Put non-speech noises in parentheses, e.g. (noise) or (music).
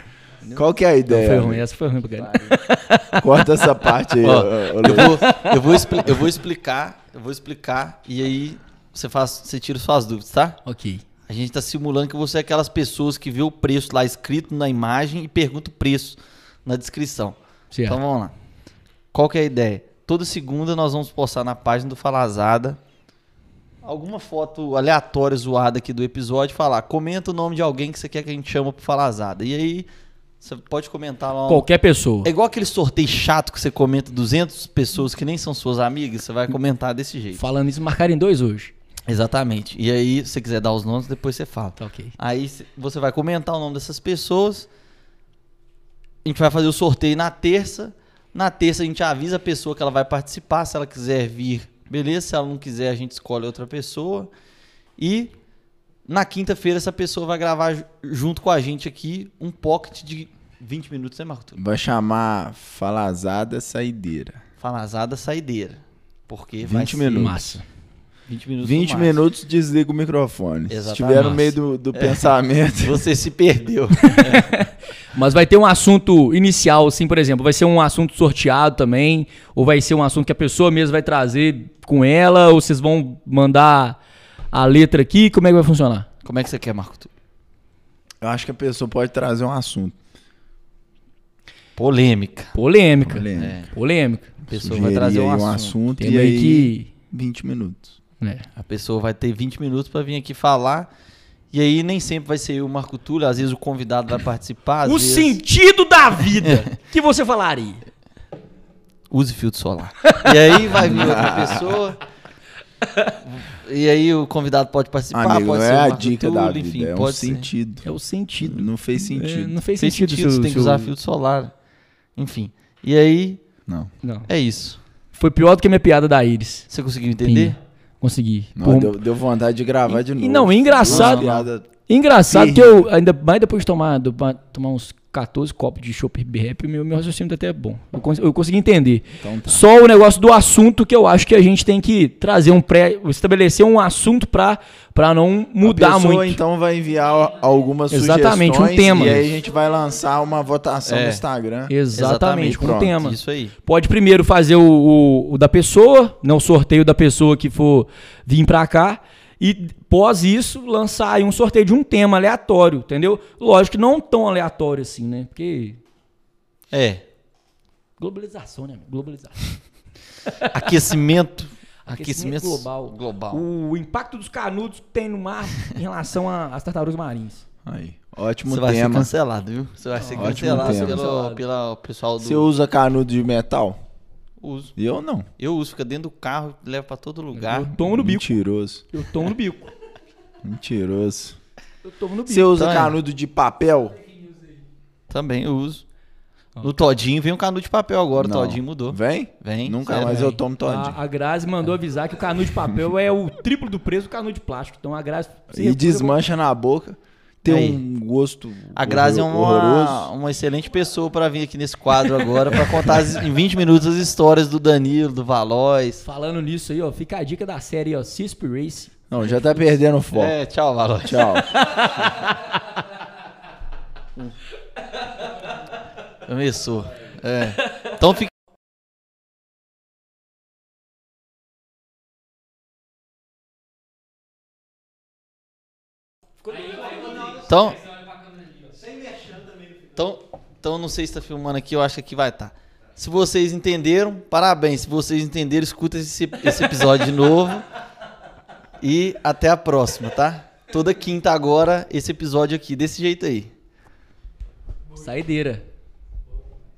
Qual que é a Não, ideia? foi ruim, essa foi ruim pra (laughs) galera. Corta essa parte aí, Ó, ô, ô, Eu Lucas. vou, eu, vou expli- eu vou explicar, eu vou explicar e aí você faz, você tira suas dúvidas, tá? ok. A gente tá simulando que você é aquelas pessoas que vê o preço lá escrito na imagem e pergunta o preço na descrição. Certo. Então vamos lá. Qual que é a ideia? Toda segunda nós vamos postar na página do Falazada alguma foto aleatória, zoada aqui do episódio e falar, comenta o nome de alguém que você quer que a gente chama pro Falazada. E aí você pode comentar lá. um- Qualquer pessoa. É igual aquele sorteio chato que você comenta 200 pessoas que nem são suas amigas, você vai comentar desse jeito. Falando isso, marcaram em dois hoje. Exatamente. E aí, se você quiser dar os nomes, depois você fala. Tá ok. Aí c- você vai comentar o nome dessas pessoas. A gente vai fazer o sorteio na terça. Na terça a gente avisa a pessoa que ela vai participar. Se ela quiser vir, beleza. Se ela não quiser, a gente escolhe outra pessoa. E na quinta-feira essa pessoa vai gravar ju- junto com a gente aqui um pocket de 20 minutos, né, Marco? Túlio? Vai chamar Falazada Saideira. Falazada saideira. Porque 20 vai ser minutos. Massa. 20 minutos. no 20 máximo. minutos, desliga o microfone. Se Exatamente. É. estiver no meio do, do pensamento. (laughs) Você se perdeu. Mas vai ter um assunto inicial, assim, por exemplo, vai ser um assunto sorteado também, ou vai ser um assunto que a pessoa mesmo vai trazer com ela, ou vocês vão mandar a letra aqui, como é que vai funcionar? (laughs) Como é que você quer, Marco? Túlio? Eu acho que a pessoa pode trazer um assunto. Polêmica. Polêmica. Polêmica. Polêmica. É, A pessoa vai trazer um Sugerir aí assunto. Tem e aí que. 20 minutos. É. A pessoa vai ter 20 minutos pra vir aqui falar. E aí nem sempre vai ser eu, Marco Túlio. Às vezes o convidado vai participar. às O vezes- sentido da vida que você falaria. Use filtro solar. E aí vai vir outra Ah. pessoa. E aí o convidado pode participar, Amigo, não pode ser é o a Marco dica Túlio, da vida, enfim, é um pode ser. sentido. É o sentido. Não fez sentido. É, não. não fez Fez sentido, sentido, seu- você tem que seu- usar filtro solar. Enfim. E aí, Não. é isso. Foi pior do que a minha piada da Iris. Você conseguiu entender? Sim, Consegui. Não, Por- deu, deu vontade de gravar de E- novo. e não, é engraçado- Duas piadas- Engraçado Sim. que eu, ainda mais depois de tomar, do- pa- tomar uns 14 copos de chopp rap, o meu, meu raciocínio tá até bom. Eu, cons- eu consegui entender. Então tá. Só o negócio do assunto que eu acho que a gente tem que trazer um pré. estabelecer um assunto pra, pra não a mudar pessoa, muito. então vai enviar algumas Exatamente, um sugestões tema. e aí a gente vai lançar uma votação É. no Instagram. Exatamente, com o Pronto, tema. Isso aí. Pode primeiro fazer o, o- o da pessoa, não o sorteio da pessoa que for vir pra cá. E pós isso, lançar aí um sorteio de um tema aleatório, entendeu? Lógico que não tão aleatório assim, né? Porque. É. Globalização, né? amigo? Globalização. Aquecimento. Aquecimento (laughs) Aquecimento global. global. o impacto dos canudos que tem no mar em relação a- às tartarugas marinhas. Aí, ótimo Você vai ser tema. cancelado, viu? Você vai ser Ótimo cancelado tema. pelo, pelo pessoal do Você usa canudo de metal? uso. Eu não. Eu uso, fica dentro do carro, leva pra todo lugar. Eu tomo no bico. Mentiroso. Eu tomo no bico. Mentiroso. Eu tomo no Você bico. usa Então é. canudo de papel? Também eu uso. No Todinho vem um canudo de papel agora, o Não. Todinho mudou. Vem? Vem, Nunca sério, mais vem. Ah, eu tomo todinho. A, a Grazi mandou avisar que o canudo de papel é o triplo do preço do canudo de plástico. Então a Grazi. se e recusa- desmancha na boca. Tem Aí. um gosto A Grazi é horror- uma, uma excelente pessoa pra vir aqui nesse quadro agora pra contar as- em 20 minutos as histórias do Danilo, do Valois. Falando nisso aí, ó, fica a dica da série, ó, Cisp Race. Não, já tá perdendo o foco. É, tchau, Valois. (laughs) Tchau. Começou. É. Então fica. Então, então, então não sei se está filmando aqui, eu acho que aqui vai estar. Se vocês entenderam, parabéns. Se vocês entenderam, escuta esse, esse episódio de novo. E até a próxima, tá? Toda quinta agora, esse episódio aqui, desse jeito aí. Saideira.